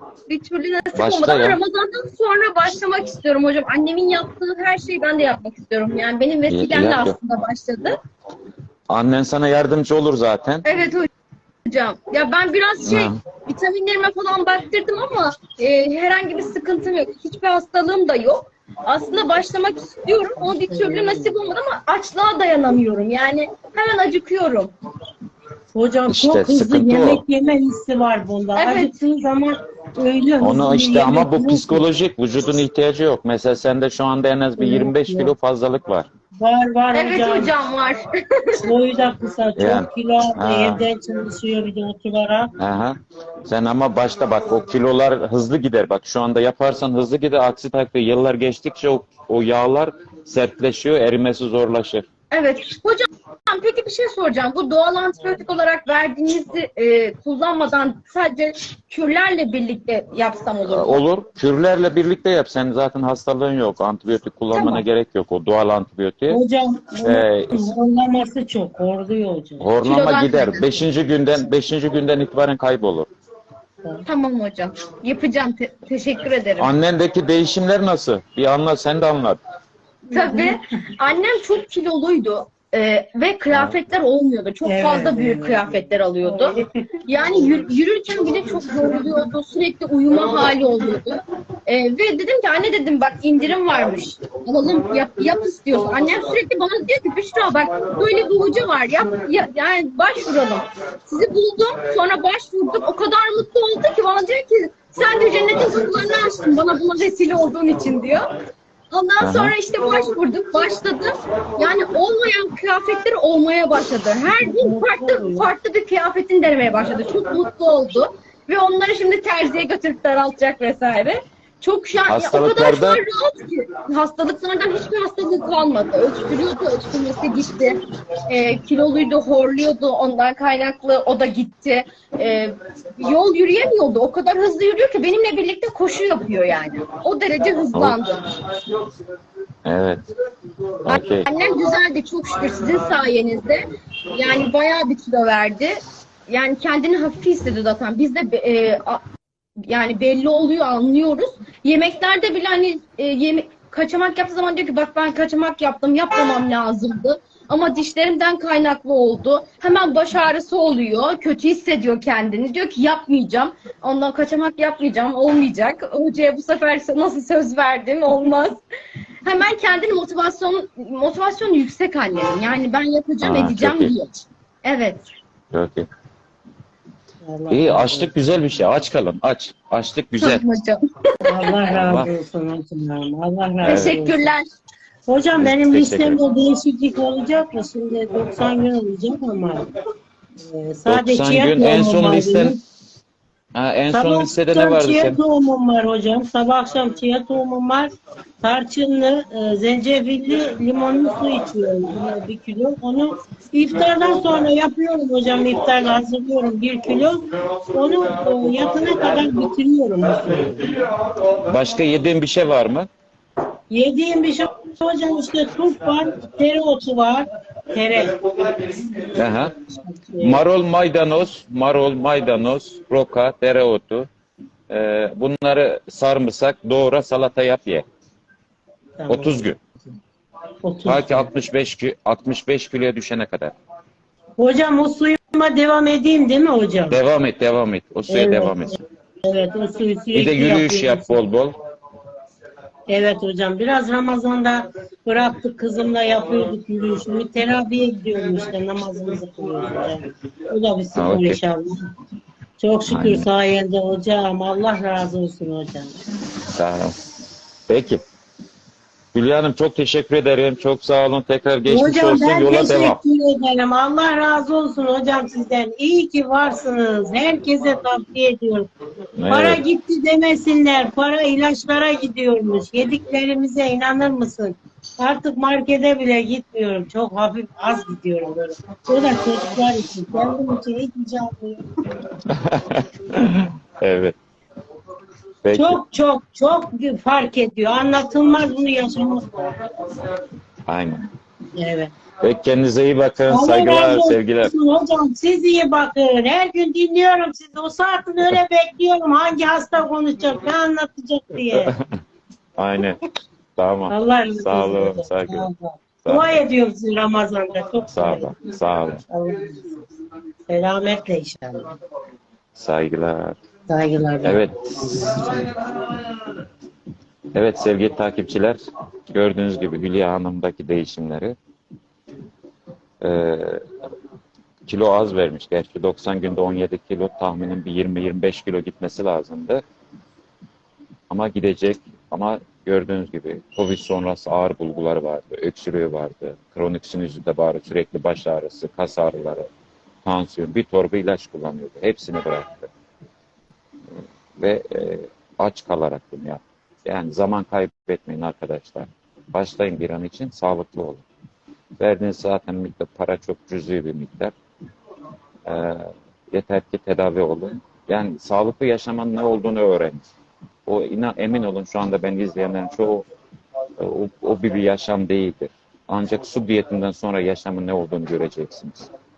Bir türlü nasip Başla olmadı ama. Ramazan'dan sonra başlamak istiyorum hocam. Annemin yaptığı her şeyi ben de yapmak istiyorum. Yani benim vesilemle aslında başladı. Annen sana yardımcı olur zaten. Evet hocam. Ya ben biraz şey Ha. vitaminlerime falan baktırdım ama e, herhangi bir sıkıntım yok. Hiçbir hastalığım da yok. Aslında başlamak istiyorum ama bir türlü nasip olmadı ama açlığa dayanamıyorum. Yani hemen acıkıyorum. Hocam İşte çok hızlı sıkıntı yemek o. yeme hissi var bunda. Evet. Acıktığın zaman öyle hızlı Onu işte ama yemek bu yok. psikolojik. Vücudun ihtiyacı yok. Mesela sende şu anda en az bir Evet, 25 yok. kilo fazlalık var. Var var Evet hocam. hocam var. Boyu da kısa, çok Yani. kilo aldı, Ha. evden çalışıyor bir de oturarak. Aha. Sen ama başta bak o kilolar hızlı gider. Bak şu anda yaparsan hızlı gider. Aksi takdirde yıllar geçtikçe o, o yağlar sertleşiyor, erimesi zorlaşır. Evet. Hocam peki bir şey soracağım. Bu doğal antibiyotik olarak verdiğinizi e, kullanmadan sadece kürlerle birlikte yapsam olur mu? Olur. Kürlerle birlikte yap. Sen zaten hastalığın yok. Antibiyotik kullanmana Tamam. gerek yok. O doğal antibiyotiği. Hocam Ee, horlaması çok, horluyor hocam. Horlama Kilodan gider. kaynaklı. Beşinci günden beşinci günden itibaren kaybolur. Tamam hocam. Yapacağım. Te- teşekkür ederim. Annendeki değişimler nasıl? Bir anlat, sen de anlat. Tabii. Annem çok kiloluydu. E, ve kıyafetler olmuyordu. Çok Evet, fazla büyük evet. kıyafetler alıyordu. Yani yür- yürürken bile çok yoruluyordu. Sürekli uyuma hali oluyordu. Ee, ve dedim ki anne dedim bak indirim varmış. Alalım yap, yap istiyorsun. Annem sürekli bana diyor ki Büşra bak böyle bir hoca var yap, ya- yani başvuralım. Sizi buldum sonra başvurdum. O kadar mutlu oldu ki bana diyor ki sen de cennetin kapılarını açtın bana buna vesile olduğun için diyor. Ondan Aha. sonra işte başvurduk, başladım. Yani olmayan kıyafetleri olmaya başladı. Her gün farklı farklı bir kıyafetin denemeye başladı. Çok mutlu oldu. Ve onları şimdi terziye götürüp daraltacak vesaire. Çok şu an ya o kadar Hastalıklarda- rahat ki hastalıklardan hiçbir hastalığı kalmadı. Öksürüyordu, öksürmesi gitti. Ee, kiloluydu, horluyordu. Ondan kaynaklı o da gitti. Ee, yol yürüyemiyordu. O kadar hızlı yürüyor ki benimle birlikte koşu yapıyor yani. O derece hızlandı. Evet. Okey. Annem güzeldi çok şükür sizin sayenizde. Yani bayağı bir kilo verdi. Yani kendini hafif hissediyor zaten. Biz de e, yani belli oluyor, anlıyoruz. Yemeklerde bile hani e, yeme- kaçamak yaptığı zaman diyor ki bak ben kaçamak yaptım, yapmamam lazımdı. Ama dişlerimden kaynaklı oldu. Hemen baş ağrısı oluyor. Kötü hissediyor kendini. Diyor ki yapmayacağım. Ondan kaçamak yapmayacağım. Olmayacak. Hocaya bu sefer nasıl söz verdim olmaz. Hemen kendini motivasyon motivasyon yüksek annenin. Yani ben yapacağım Aa, edeceğim çok iyi. Allah İyi, razı açlık güzel bir şey. Aç kalın. Aç. Açlık güzel. Hocam. olsun. Allah razı olsun hocam. Allah razı olsun. Teşekkürler. Hocam benim Teşekkür listemde değişiklik olacak mı? Şimdi 90 gün olacak ama e, sadece 90 ciğer gün en son normal listen benim. Ha, en Sabah son listede ne akşam vardı chia senin? tohumum var hocam. Sabah akşam chia tohumum var. Tarçınlı, e, zencefilli, limonlu su içiyorum. Bunu Bir kilo. Onu iftardan sonra yapıyorum hocam. İftarda hazırlıyorum bir kilo. Onu e, yatana kadar bitiriyorum. Başka yediğin bir şey var mı? Yediğim bir şey hocam işte turp var, tereotu var. Tere. Aha. Marul, maydanoz, marul, maydanoz, roka, dereotu. Ee, bunları sarımsak, doğra, salata yap ye. Tamam. 30 gün. 30. Ta ki 65 ki 65 kiloya düşene kadar. Hocam o suyuma devam edeyim değil mi hocam? Devam et, devam et. O suya Evet. devam et. Evet o suyu sürekli Bir de yürüyüş yap bol bol. Evet hocam. Biraz Ramazan'da bıraktık kızımla yapıyorduk yürüyüşünü. Teraviye gidiyorum işte namazımızı kılıyoruz hocam. O da bir spor Ha, okey. inşallah. Çok şükür Aynen. sayende hocam. Allah razı olsun hocam. Sağ ol. Peki. Hülya Hanım çok teşekkür ederim. Çok sağ olun. Tekrar geçmiş hocam olsun. ben Yola teşekkür devam. ederim. Allah razı olsun hocam sizden. İyi ki varsınız. Herkese tavsiye ediyorum. Para Evet. gitti demesinler. Para ilaçlara gidiyormuş. Yediklerimize inanır mısın? Artık markete bile gitmiyorum. Çok hafif az gidiyorum böyle. O da çocuklar için. Kendim için şey yapmıyorum. Evet. Peki. Çok çok çok fark ediyor. Anlatılmaz bunu yaşamak. Aynen. Evet. Peki kendinize iyi bakın. Allah Saygılar, sevgiler. Hocam siz iyi bakın. Her gün dinliyorum sizi. O saatin öyle bekliyorum. Hangi hasta konuşacak, ne anlatacak diye. Aynen. Tamam. Allah razı olsun. Sağ olun, saygılar. Sağ olun. Sağ Dua ediyorum sizi Ramazan'da. Çok Sağ olun. Sağ olun. olun. Selametle inşallah. Saygılar. Saygılar. Evet. Evet sevgili takipçiler. Gördüğünüz gibi Hülya Hanım'daki değişimleri. Ee, kilo az vermiş. Gerçi 90 günde 17 kilo tahminin bir 20-25 kilo gitmesi lazımdı. Ama gidecek. Ama gördüğünüz gibi Covid sonrası ağır bulguları vardı. Öksürüğü vardı. Kronik sinüzit bağrı, sürekli baş ağrısı, kas ağrıları, tansiyon. Bir torba ilaç kullanıyordu. Hepsini bıraktı. Ve e, aç kalarak bunu yaptı. Yani zaman kaybetmeyin arkadaşlar. Başlayın bir an için sağlıklı olun. Verdiğiniz zaten miktar, para çok cüzi bir miktar. Ee, yeter ki tedavi olun. Yani sağlıklı yaşamanın ne olduğunu öğrenin. O inan, emin olun şu anda ben izleyenlerin çoğu e, o, o bir, bir yaşam değildir. Ancak su diyetinden sonra yaşamın ne olduğunu göreceksiniz.